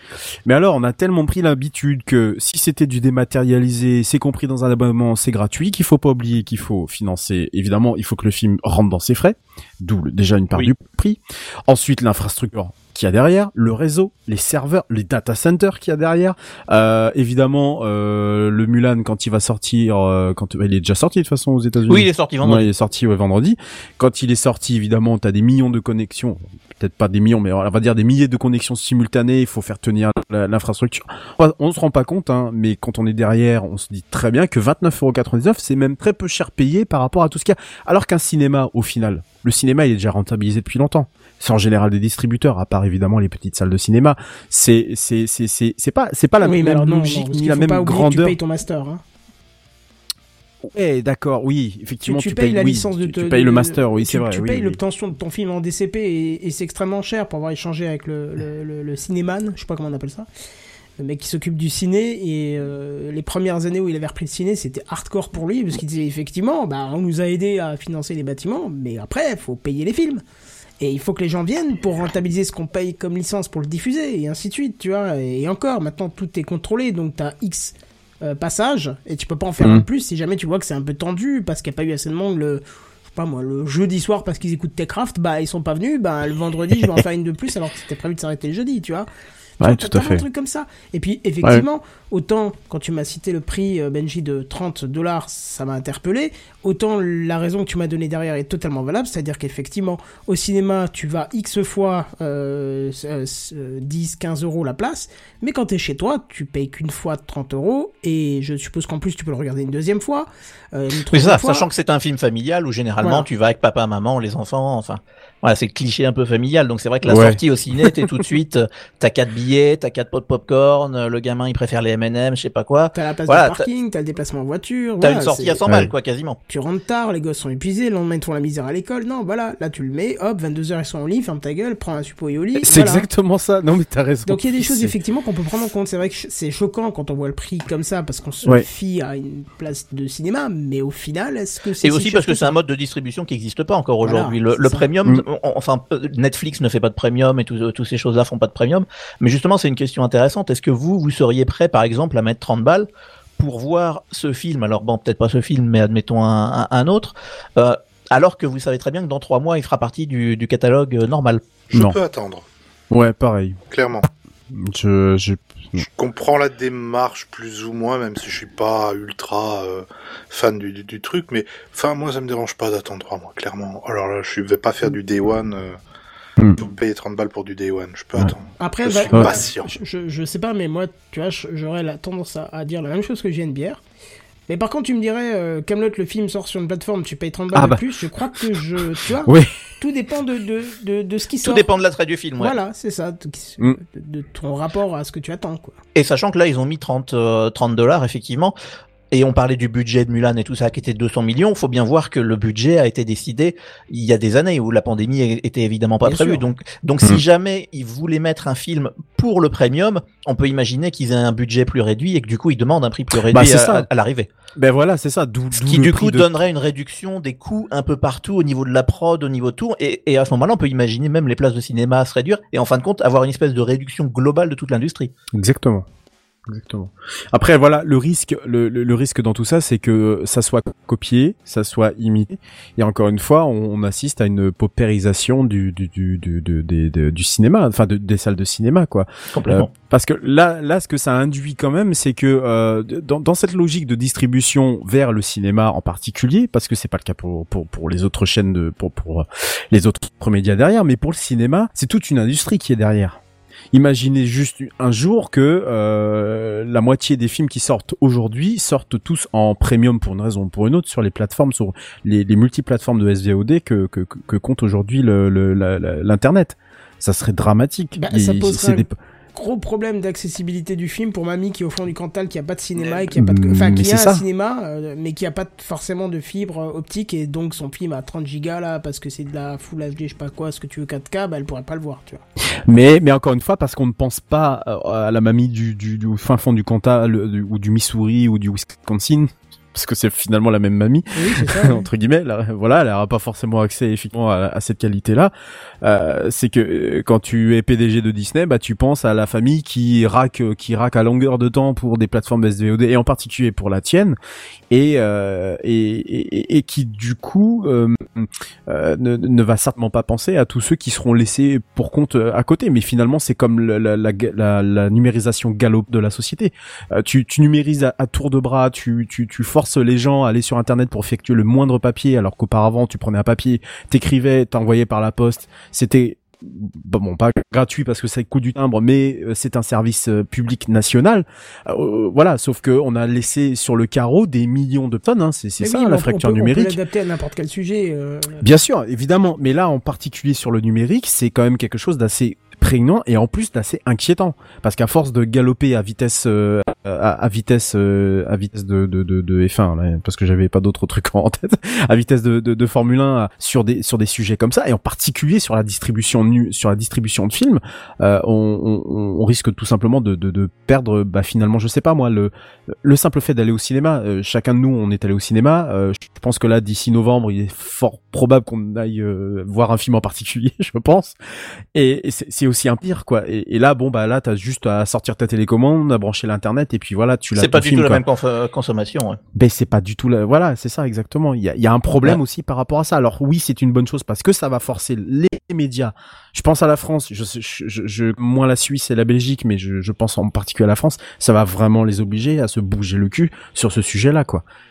Mais alors, on a tellement pris l'habitude que si c'était du dématérialisé, c'est compris dans un abonnement, c'est gratuit, qu'il faut pas oublier qu'il faut financer. Évidemment, il faut que le film rentre dans ses frais, d'où déjà une part Oui. du prix. Ensuite, l'infrastructure qu'il y a derrière, le réseau, les serveurs, les data centers qu'il y a derrière. Euh, évidemment, euh, le Mulan quand il va sortir, euh, quand il est déjà sorti de toute façon aux États-Unis. Oui, il est sorti vendredi. Ouais, il est sorti ouais, vendredi. Quand il est sorti, évidemment, t'as des millions de connexions. Peut-être pas des millions, mais on va dire des milliers de connexions simultanées. Il faut faire tenir l'infrastructure. On, on se rend pas compte, hein, mais quand on est derrière, on se dit très bien que 29,99€, c'est même très peu cher payé par rapport à tout ce qu'il y a. Alors qu'un cinéma, au final, le cinéma, il est déjà rentabilisé depuis longtemps. C'est en général des distributeurs, à part évidemment les petites salles de cinéma. C'est, c'est, c'est, c'est, c'est pas, c'est pas la oui, même alors non, non, logique parce ni la même grandeur. tu payes ton master. Hein. Ouais, d'accord, oui, effectivement, tu, tu, payes, la oui, licence de tu, te- tu payes le master, oui, c'est vrai. Tu oui, payes oui. l'obtention de ton film en DCP et, et c'est extrêmement cher pour avoir échangé avec le, le, le, le cinéman, je sais pas comment on appelle ça. Le mec qui s'occupe du ciné et euh, les premières années où il avait repris le ciné, c'était hardcore pour lui parce qu'il disait effectivement, bah on nous a aidé à financer les bâtiments, mais après faut payer les films. Et il faut que les gens viennent pour rentabiliser ce qu'on paye comme licence pour le diffuser, et ainsi de suite, tu vois. Et encore, maintenant, tout est contrôlé, donc t'as X euh, passages, et tu peux pas en faire un plus si jamais tu vois que c'est un peu tendu, parce qu'il n'y a pas eu assez de monde le, pas moi, le jeudi soir parce qu'ils écoutent Techcraft, bah ils sont pas venus, bah le vendredi je vais en faire une de plus alors que c'était prévu de s'arrêter le jeudi, tu vois. Tu Ouais, t'as tout à fait. de trucs comme ça. Et puis, effectivement, autant quand tu m'as cité le prix euh, Benji de 30 dollars, ça m'a interpellé. Autant la raison que tu m'as donnée derrière est totalement valable. C'est-à-dire qu'effectivement, au cinéma, tu vas X fois euh, euh, euh, 10, 15 euros la place. Mais quand t'es chez toi, tu payes qu'une fois 30 euros. Et je suppose qu'en plus, tu peux le regarder une deuxième fois. euh, une Oui, ça, fois. sachant que c'est un film familial où généralement Voilà. tu vas avec papa, maman, les enfants, enfin, voilà, c'est le cliché un peu familial. Donc c'est vrai que la Ouais. sortie au ciné, t'es tout de suite, euh, t'as quatre billets, t'as quatre pots de popcorn, euh, le gamin il préfère les M&M, je sais pas quoi. T'as la place Voilà, de parking, t'as le déplacement en voiture. T'as voilà, une sortie à 100 Ouais. balles, quoi, quasiment. tu rentres tard, les gosses sont épuisés, le lendemain ils te font la misère à l'école. Non, voilà, là tu le mets, hop, 22h ils sont au lit, ferme ta gueule, prends un suppo et au lit. C'est voilà. exactement ça. Non mais t'as raison. Donc il y a des choses effectivement qu'on peut prendre en compte. C'est vrai que c'est choquant quand on voit le prix comme ça parce qu'on se Ouais. fie à une place de cinéma, mais au final, est-ce que c'est Et si aussi parce que que c'est un mode de distribution qui n'existe pas encore Voilà, aujourd'hui. le le premium, Mm. on- enfin, Netflix ne fait pas de premium et tout- toutes ces choses-là font pas de premium. Mais justement, c'est une question intéressante. Est-ce que vous, vous seriez prêt, par exemple, à mettre 30 balles pour voir ce film Alors bon, peut-être pas ce film, mais admettons un, un- un autre. euh, alors que vous savez très bien que dans trois mois, il fera partie du, du catalogue euh, normal. Je Non. peux attendre, Ouais, pareil. clairement. Je, je... Je comprends la démarche plus ou moins, même si je suis pas ultra euh, fan du, du, du truc, mais enfin moi ça me dérange pas d'attendre trois mois, clairement. Alors là, je vais pas faire du day one, euh, Hmm. pour payer 30 balles pour du day one, je peux Ouais. attendre. Après, Je bah, suis patient. je, je, je sais pas, mais moi, tu vois, je- j'aurais la tendance à, à dire la même chose que bière Mais par contre, tu me dirais, euh, Camelot, le film sort sur une plateforme, tu payes 30 balles Ah de bah. plus. Je crois que je, tu vois, Oui. tout dépend de, de, de, de ce qui Tout sort. dépend de l'attrait du film. ouais. Voilà, c'est ça, de, Mm. de- de ton rapport à ce que tu attends, quoi. Et sachant que là, ils ont mis 30 euh, 30 dollars, effectivement. Et on parlait du budget de Mulan et tout ça qui était de 200 millions. Faut bien voir que le budget a été décidé il y a des années où la pandémie était évidemment pas Bien prévue. sûr. Donc, donc Mhm. si jamais ils voulaient mettre un film pour le premium, on peut imaginer qu'ils aient un budget plus réduit et que du coup ils demandent un prix plus réduit Bah, c'est à, à- à l'arrivée. Ben voilà, c'est ça. D'où Ce qui du coup de- donnerait une réduction des coûts un peu partout au niveau de la prod, au niveau de tout. Et, et à ce moment-là, on peut imaginer même les places de cinéma se réduire et en fin de compte avoir une espèce de réduction globale de toute l'industrie. Exactement. Exactement. Après, voilà, le risque, le, le, le risque dans tout ça, c'est que ça soit copié, ça soit imité. Et encore une fois, on, on assiste à une paupérisation du, du, du, du, du, du- du- cinéma, enfin de- des salles de cinéma, quoi. Complètement. Euh, parce que là, là, ce que ça induit quand même, c'est que euh, dans, dans cette logique de distribution vers le cinéma en particulier, parce que c'est pas le cas pour, pour, pour les autres chaînes de, pour, pour les autres médias derrière, mais pour le cinéma, c'est toute une industrie qui est derrière. Imaginez juste un jour que euh, la moitié des films qui sortent aujourd'hui sortent tous en premium pour une raison ou pour une autre sur les plateformes, sur les, les multiplateformes de SVOD que, que, compte aujourd'hui le- le- l'internet. Ça serait dramatique. Bah, Et ça c'est poserait des- Gros problème d'accessibilité du film pour mamie qui est au fond du Cantal, qui a pas de cinéma et qui a pas de, enfin, Mais qui a un ça. cinéma, euh, mais qui a pas forcément de fibre euh, optique et donc son film à 30 gigas là, parce que c'est de la Full HD, je sais pas quoi, ce que tu veux 4K, bah elle pourrait pas le voir, tu vois. Mais, mais encore une fois, parce qu'on ne pense pas euh, à la mamie du, du, du fin fond du Cantal du- ou du Missouri ou du Wisconsin, parce que c'est finalement la même mamie. Oui, ça. entre guillemets, là, voilà, elle n'aura pas forcément accès effectivement à, à cette qualité-là. Euh, c'est que euh, quand tu es PDG de Disney, bah tu penses à la famille qui raque, qui raque à longueur de temps pour des plateformes SVOD et en particulier pour la tienne, et euh, et, et, et qui du coup euh, euh, ne, ne va certainement pas penser à tous ceux qui seront laissés pour compte euh, à côté. Mais finalement, c'est comme la, la, la, la- numérisation galop de la société. Euh, tu, tu numérises à, à tour de bras, tu, tu, tu forces les gens à aller sur Internet pour effectuer le moindre papier, alors qu'auparavant, tu prenais un papier, t'écrivais, t'envoyais par la poste. C'était bah bon, pas gratuit parce que ça coûte du timbre, mais euh, c'est un service euh, public national. Euh, voilà, sauf que on a laissé sur le carreau des millions de tonnes. Hein, c'est ça oui, la on fracture on peut, On numérique. peut l'adapter à n'importe quel sujet. euh, Bien sûr, évidemment, mais là en particulier sur le numérique, c'est quand même quelque chose d'assez prégnant et en plus d'assez inquiétant parce qu'à force de galoper à vitesse euh, à, à vitesse euh, à vitesse de, de, de, de F1 là, parce que j'avais pas d'autres trucs en tête. À vitesse de, de, de Formule 1 à- sur des sur des sujets comme ça et en particulier sur la distribution nu sur la distribution de films euh, on, on, on risque tout simplement de, de, de perdre bah finalement je sais pas moi le le simple fait d'aller au cinéma euh, chacun de nous on est allé au cinéma euh, je pense que là d'ici novembre il est fort probable qu'on aille euh, voir un film en particulier je pense. Et, et c'est aussi un pire quoi. Et, et là bon bah là t'as juste à sortir ta télécommande à brancher l'internet et puis voilà tu l'as C'est pas du film, tout la quoi. même conf- consommation. ouais. Ben c'est pas du tout la... voilà c'est ça exactement il y a, il y a un problème aussi par rapport à ça alors oui c'est une bonne chose parce que ça va forcer les médias, je pense à la France, je, sais- je, je, je- moins la Suisse et la Belgique, mais je, je pense en particulier à la France, ça va vraiment les obliger à se bouger le cul sur ce sujet-là, quoi.